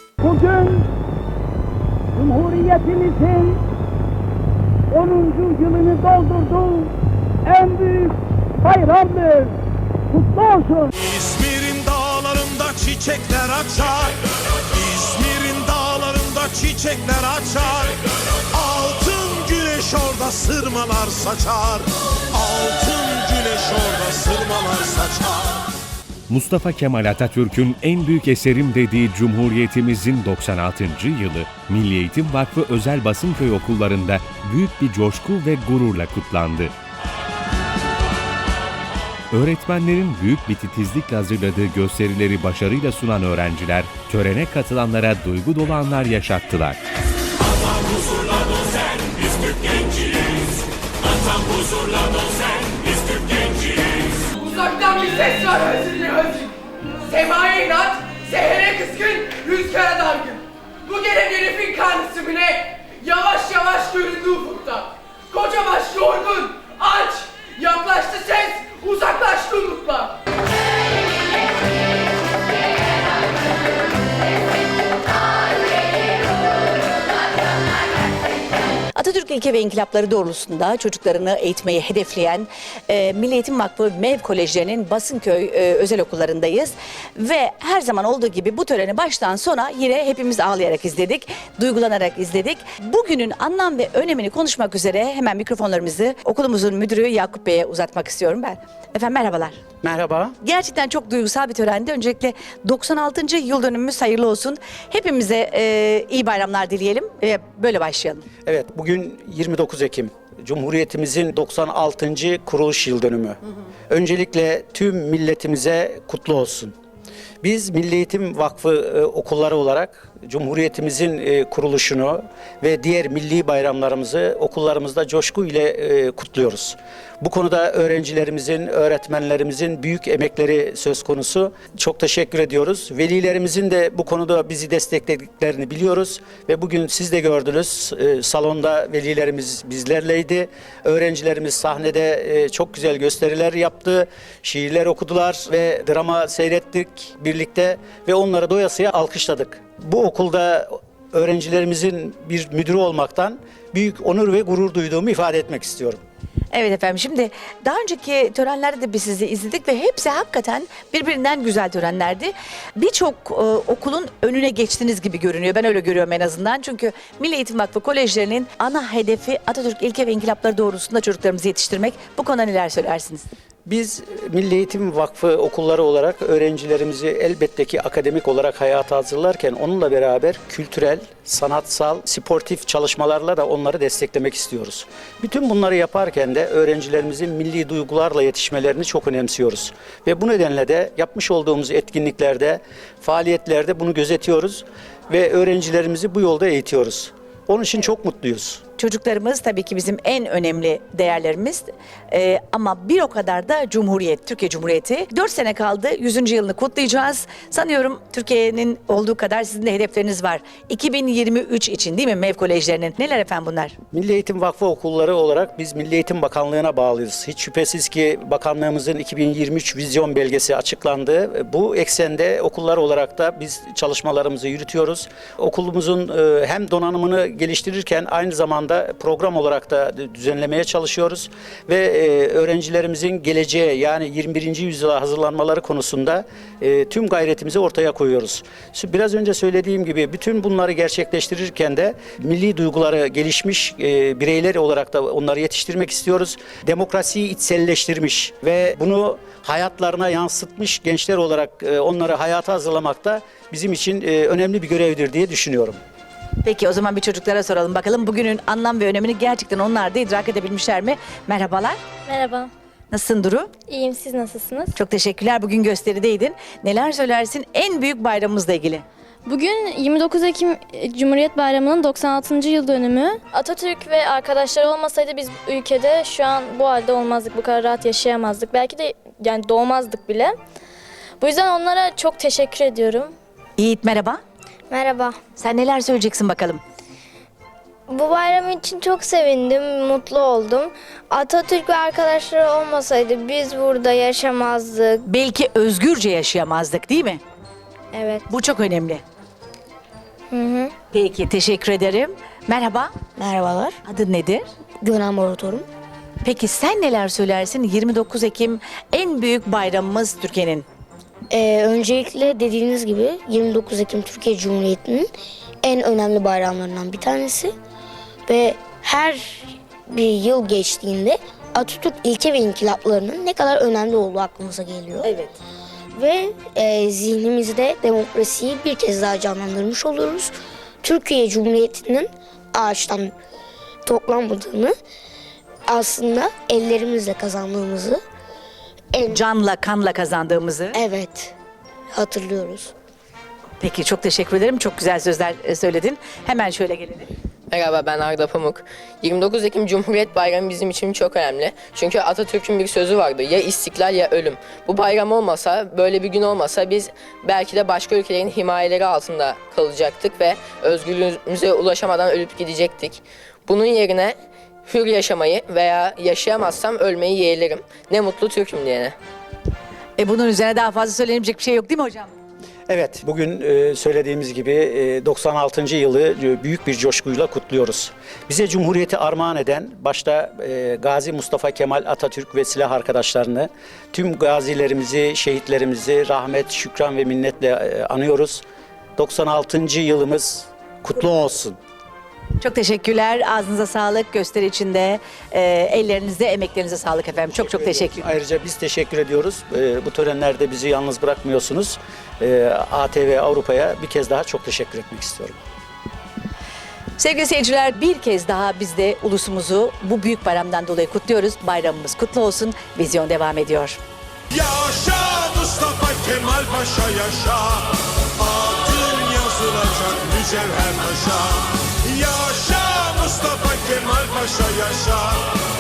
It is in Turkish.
Bugün Cumhuriyetimizin 10. yılını doldurduğu en büyük bayramdır. Kutlu olsun. İzmir'in dağlarında çiçekler açar İzmir'in dağlarında çiçekler açar Altın güneş orada sırmalar saçar Altın güneş orada sırmalar saçar Mustafa Kemal Atatürk'ün en büyük eserim dediği Cumhuriyetimizin 96. yılı Milli Eğitim Vakfı özel basınköy okullarında büyük bir coşku ve gururla kutlandı. Öğretmenlerin büyük bir titizlikle hazırladığı gösterileri başarıyla sunan öğrenciler, törene katılanlara duygu dolu anlar yaşattılar. Uzaktan bir ses var özür özür. Semaya inat, sehere kıskın, rüzgara dargın. Bu gelen herifin karnısı ne? Yavaş yavaş göründü Atatürk ilke ve inkılapları doğrultusunda çocuklarını eğitmeyi hedefleyen e, Milli Eğitim Vakfı MEV Kolejlerinin Basınköy e, özel okullarındayız. Ve her zaman olduğu gibi bu töreni baştan sona yine hepimiz ağlayarak izledik, duygulanarak izledik. Bugünün anlam ve önemini konuşmak üzere hemen mikrofonlarımızı okulumuzun müdürü Yakup Bey'e uzatmak istiyorum ben. Efendim merhabalar. Merhaba. Gerçekten çok duygusal bir törendi. Öncelikle 96. yıl dönümümüz hayırlı olsun. Hepimize e, iyi bayramlar dileyelim ve böyle başlayalım. Evet, bugün 29 Ekim. Cumhuriyetimizin 96. kuruluş yıl dönümü. Öncelikle tüm milletimize kutlu olsun. Biz Milli Eğitim Vakfı e, okulları olarak Cumhuriyetimizin e, kuruluşunu ve diğer milli bayramlarımızı okullarımızda coşku ile e, kutluyoruz. Bu konuda öğrencilerimizin, öğretmenlerimizin büyük emekleri söz konusu. Çok teşekkür ediyoruz. Velilerimizin de bu konuda bizi desteklediklerini biliyoruz ve bugün siz de gördünüz. e, Salonda velilerimiz bizlerleydi. Öğrencilerimiz sahnede çok güzel gösteriler yaptı. Şiirler okudular ve drama seyrettik birlikte ve onları doyasıya alkışladık. Bu okulda öğrencilerimizin bir müdürü olmaktan büyük onur ve gurur duyduğumu ifade etmek istiyorum. Evet efendim şimdi daha önceki törenlerde de biz sizi izledik ve hepsi hakikaten birbirinden güzel törenlerdi. Birçok e, okulun önüne geçtiniz gibi görünüyor. Ben öyle görüyorum en azından. Çünkü Milli Eğitim Vakfı kolejlerinin ana hedefi Atatürk ilke ve inkılapları doğrultusunda çocuklarımızı yetiştirmek. Bu konuda neler söylersiniz? Biz Milli Eğitim Vakfı okulları olarak öğrencilerimizi elbette ki akademik olarak hayata hazırlarken onunla beraber kültürel, sanatsal, sportif çalışmalarla da onları desteklemek istiyoruz. Bütün bunları yaparken de öğrencilerimizin milli duygularla yetişmelerini çok önemsiyoruz. Ve bu nedenle de yapmış olduğumuz etkinliklerde, faaliyetlerde bunu gözetiyoruz ve öğrencilerimizi bu yolda eğitiyoruz. Onun için çok mutluyuz. Çocuklarımız tabii ki bizim en önemli değerlerimiz Ee, ama bir o kadar da Cumhuriyet, Türkiye Cumhuriyeti. 4 sene kaldı, 100. yılını kutlayacağız. Sanıyorum Türkiye'nin olduğu kadar sizin de hedefleriniz var. 2023 için değil mi MEV kolejlerinin? Neler efendim bunlar? Milli Eğitim Vakfı okulları olarak biz Milli Eğitim Bakanlığı'na bağlıyız. Hiç şüphesiz ki bakanlığımızın 2023 vizyon belgesi açıklandı. Bu eksende okullar olarak da biz çalışmalarımızı yürütüyoruz. Okulumuzun e, hem donanımını geliştirirken aynı zamanda program olarak da düzenlemeye çalışıyoruz ve e, öğrencilerimizin geleceğe yani 21. yüzyıla hazırlanmaları konusunda e, tüm gayretimizi ortaya koyuyoruz. Biraz önce söylediğim gibi bütün bunları gerçekleştirirken de milli duyguları gelişmiş e, bireyler olarak da onları yetiştirmek istiyoruz. Demokrasiyi içselleştirmiş ve bunu hayatlarına yansıtmış gençler olarak e, onları hayata hazırlamak da bizim için e, önemli bir görevdir diye düşünüyorum. Peki o zaman bir çocuklara soralım bakalım bugünün anlam ve önemini gerçekten onlar da idrak edebilmişler mi? Merhabalar. Merhaba. Nasılsın Duru? İyiyim. Siz nasılsınız? Çok teşekkürler. Bugün gösterideydin. Neler söylersin en büyük bayramımızla ilgili? Bugün 29 Ekim Cumhuriyet Bayramı'nın 96. yıl dönümü. Atatürk ve arkadaşları olmasaydı biz ülkede şu an bu halde olmazdık, bu kadar rahat yaşayamazdık. Belki de yani doğmazdık bile. Bu yüzden onlara çok teşekkür ediyorum. Yiğit merhaba. Merhaba. Sen neler söyleyeceksin bakalım? Bu bayram için çok sevindim, mutlu oldum. Atatürk ve arkadaşları olmasaydı biz burada yaşamazdık. Belki özgürce yaşayamazdık değil mi? Evet. Bu çok önemli. Peki teşekkür ederim. Merhaba. Merhabalar, Adın nedir? Gönen Moratorum. Peki sen neler söylersin? 29 Ekim en büyük bayramımız Türkiye'nin. Ee, öncelikle dediğiniz gibi 29 Ekim Türkiye Cumhuriyeti'nin en önemli bayramlarından bir tanesi. Ve her bir yıl geçtiğinde Atatürk ilke ve inkılaplarının ne kadar önemli olduğu aklımıza geliyor. Evet. Ve e, zihnimizde demokrasiyi bir kez daha canlandırmış oluyoruz. Türkiye Cumhuriyeti'nin ağaçtan toplanmadığını aslında ellerimizle kazandığımızı en Canla kanla kazandığımızı. Evet, hatırlıyoruz. Peki çok teşekkür ederim. Çok güzel sözler e, söyledin. Hemen şöyle gelelim. Merhaba ben Arda Pamuk. 29 Ekim Cumhuriyet Bayramı bizim için çok önemli. Çünkü Atatürk'ün bir sözü vardı. Ya istiklal ya ölüm. Bu bayram olmasa, böyle bir gün olmasa biz belki de başka ülkelerin himayeleri altında kalacaktık ve özgürlüğümüze ulaşamadan ölüp gidecektik. Bunun yerine hür yaşamayı veya yaşayamazsam ölmeyi yeğlerim. Ne mutlu Türk'üm diyene. E bunun üzerine daha fazla söylenecek bir şey yok değil mi hocam? Evet, bugün e, söylediğimiz gibi e, 96. yılı e, büyük bir coşkuyla kutluyoruz. Bize Cumhuriyeti armağan eden başta e, Gazi Mustafa Kemal Atatürk ve silah arkadaşlarını, tüm gazilerimizi, şehitlerimizi rahmet, şükran ve minnetle e, anıyoruz. 96. yılımız kutlu olsun. Çok teşekkürler. Ağzınıza sağlık. Gösteri içinde e, ellerinizde, emeklerinize sağlık efendim. Çok çok teşekkür Ayrıca biz teşekkür ediyoruz. E, bu törenlerde bizi yalnız bırakmıyorsunuz. E, ATV Avrupa'ya bir kez daha çok teşekkür etmek istiyorum. Sevgili seyirciler bir kez daha biz de ulusumuzu bu büyük bayramdan dolayı kutluyoruz. Bayramımız kutlu olsun. Vizyon devam ediyor. Yaşa Mustafa Kemal Paşa yaşa Adın yazılacak mücevher taşa Yaşa Mustafa Kemal Paşa yaşa.